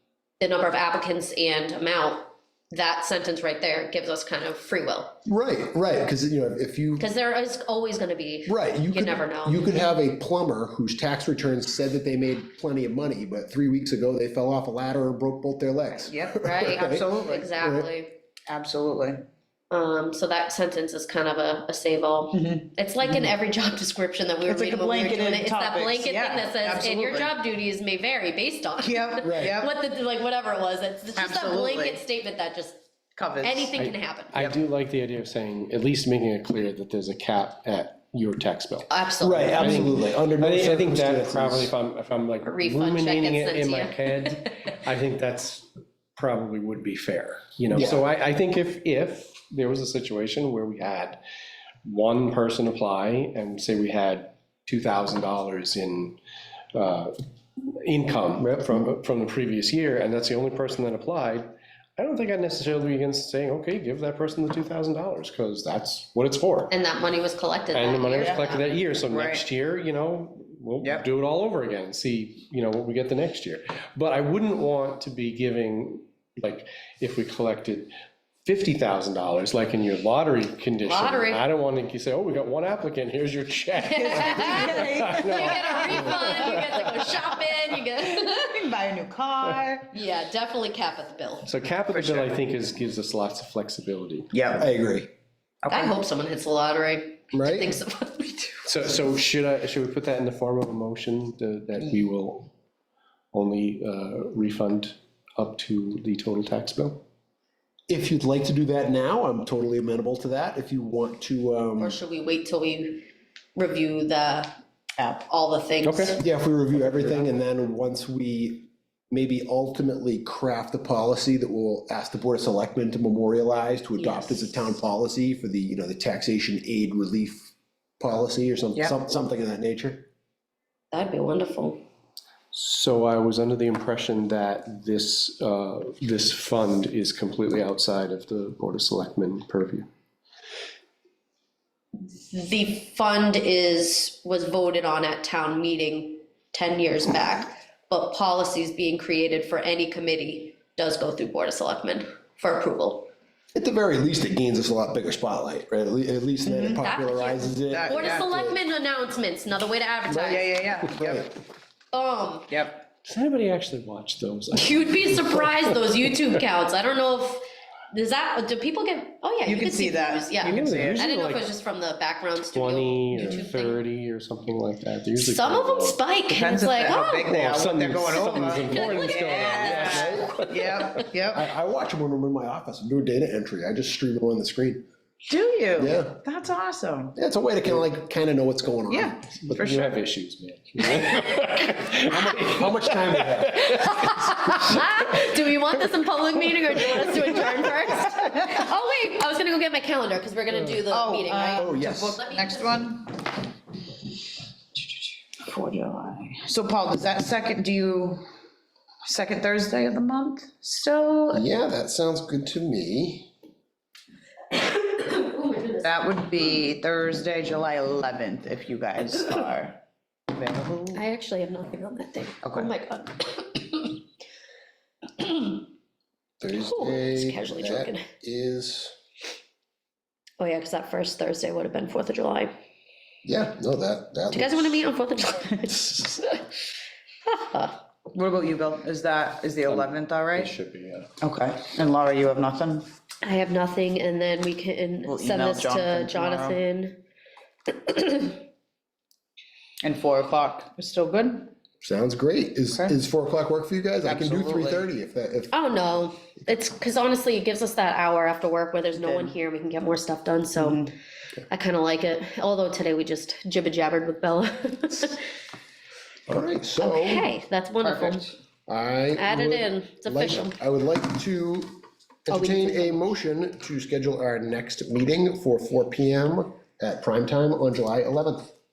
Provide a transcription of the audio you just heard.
the number of applicants and amount, that sentence right there gives us kind of free will, Right, right, because you know, if you, because there is always gonna be. right, you You could, never know. you could have a plumber whose tax returns said that they made plenty of money, but three weeks ago they fell off a ladder and broke both their legs. Yep, Right? Absolutely. Exactly. absolutely. Um, so that sentence is kind of a, a save all. It's like in every job description that we were Mm-hmm. It's like reading when we were a blanket doing in it. It's that topics, blanket thing yeah, that says, and your absolutely. job duties may vary based on. Yep, Right. yep, What the, like, whatever it was, it's it's just that Absolutely. blanket statement that just, covers. anything can happen. I do like the idea of saying, at least making it clear that there's a cap at your tax bill. Absolutely. I think- Under I no think, I think that circumstances. probably, if I'm, if I'm like refund check ruminating gets it sent in my to you. head, I think that's probably would be fair, you know? Yeah. So I, I think if, if there was a situation where we had one person apply and say we had two thousand dollars in, uh, income from, from the previous year, and that's the only person that applied, I don't think I'd necessarily be against saying, okay, give that person the two thousand dollars, because that's what it's for. And that money was collected. And the that money was year. collected that year, so Right. next year, you know, we'll Yep. do it all over again, and see, you know, what we get the next year. But I wouldn't want to be giving, like, if we collected fifty thousand dollars, like in your lottery condition. Lottery. I don't want to say, oh, we got one applicant, here's your check. You I You get a know. refund, you get to go shopping, you get, can buy a new car. yeah, definitely cap at the bill. So capital bill, I think, is, gives us lots of flexibility. I Yep. agree, I hope someone hits the lottery. I think right? so. So, so should I, should we put that in the form of a motion to- that we will only uh, refund up to the total tax bill? If you'd like to do that now, I'm totally amenable to that. If you want to, Or um, should we wait till we review the, App. all the things? Okay. yeah, if we review everything and then once we maybe ultimately craft the policy that we'll ask the Board of Selectmen to memorialize, to adopt as a town policy for the, you know, the taxation aid relief policy or some, Yeah. some- something of that nature. That'd be wonderful. So I was under the impression that this, uh, this fund is completely outside of the Board of Selectmen purview. The fund is, was voted on at town meeting ten years back, but policies being created for any committee does go through Board of Selectmen for approval. At the very least, it gains us a lot bigger spotlight, right? At le- at least then it Mm-hmm. popularizes it. That- Board of Yeah. Selectmen announcements, another way to Yeah, advertise. yeah, yeah, Right. yep, Um, yep. Does anybody actually watch those? you'd be surprised, those YouTube counts, I don't know if, does that, do people get, oh yeah. You can see that. views, Yeah. You can see it. I Usually didn't know if it like was just from the background studio. Twenty or YouTube thing. thirty or something like that. They're usually Some of pretty them low. spike, and it's Depends if like, they're how big oh, they are, what they're something's- going something's over. important is going on. Yeah. Yep, yep. I, I watch them when I'm in my office, I'm doing data entry, I just stream it on the screen. Do you? Yeah. That's awesome. Yeah, it's a way to kind of like, kind of know what's going on. Yeah, for But you sure. have issues, man. How much time do you have? oh. do we want this in public meeting or do you want us to adjourn first? Oh, wait, I was gonna go get my calendar, because we're gonna do the Oh, meeting, uh, right? Oh, yes. to book Next one. For July. So Paul, does that second, do you, second Thursday of the month still? Yeah, that sounds good to me. oh That would be Thursday, July 11th, if you guys are available. I actually have nothing on that day. Oh, Okay. my God. Thursday. just casually that joking. Is, Oh, yeah, because that first Thursday would have been Fourth of July. yeah, no, that, that. Do you guys want to meet on Fourth of July? What about you, Bill? Is that, is the 11th all It right? should be, yeah. Okay, and Laura, you have nothing? I have nothing, and then we can We'll send email this to Jonathan tomorrow. Jonathan. And 4 o'clock, is still good? Sounds great. Is, Okay. is four o'clock work for you guys? I can do Absolutely. three thirty if that, if, Oh, no, it's, because honestly, it gives us that hour after work where there's no one Good. here, we can get more stuff done, so Mm-hmm. I kind of like it, although today we just jibber jabbered with Bella. all right, so. Okay, that's wonderful. Perfect. I. Add it would in, it's like- official. I would like to Oh, we entertain need a motion to schedule our next meeting for four P M at prime time on July eleventh.